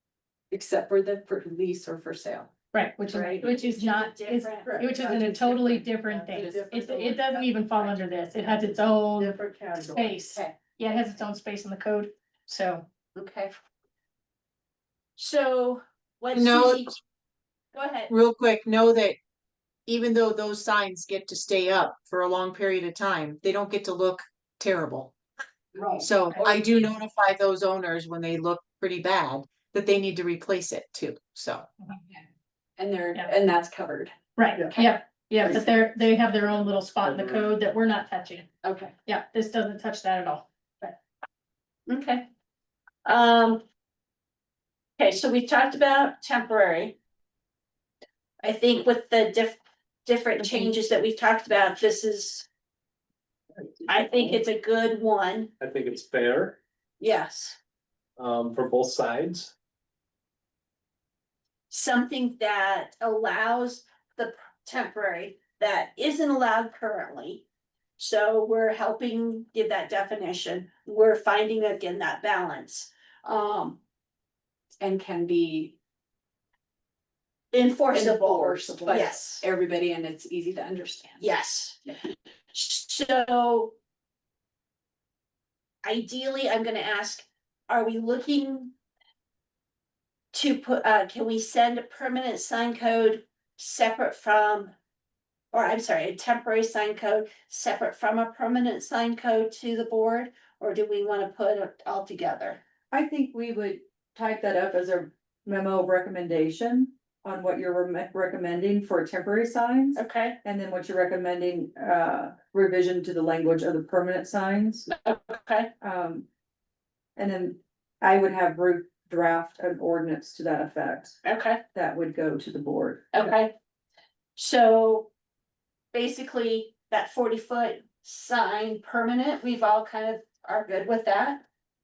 Except for the for lease or for sale. Right, which is, Right. which is not, is, Different. which is in a totally different thing. Different. It, it doesn't even fall under this. It has its own Different category. space. Yeah, it has its own space in the code, so. Okay. So what No. she, go ahead. real quick, know that even though those signs get to stay up for a long period of time, they don't get to look terrible. Right. So Okay. I do notify those owners when they look pretty bad that they need to replace it too, so. And they're, Yeah. and that's covered. Right, Yeah. yeah, yeah, but they're, they have their own little spot in the code that we're not touching. Okay. Yeah, this doesn't touch that at all. Okay. Um. Okay, so we talked about temporary. I think with the diff, different Mhm. changes that we've talked about, this is, I think it's a good one, I think it's fair, yes. um, for both sides. Something that allows the temporary that isn't allowed currently. So we're helping give that definition, we're finding again that balance, um, And can be enforceable, enforced by yes. everybody and it's easy to understand. Yes. So. Ideally, I'm gonna ask, are we looking? To put, uh, can we send a permanent sign code separate from? Or I'm sorry, a temporary sign code separate from a permanent sign code to the board, or do we wanna put it all together? I think we would type that up as a memo of recommendation on what you're re- recommending for temporary signs. Okay. And then what you're recommending, uh, revision to the language of the permanent signs, Okay, um. And then I would have Ruth draft an ordinance to that effect, okay. that would go to the board. Okay. So basically, that forty foot sign permanent, we've all kind of are good with that.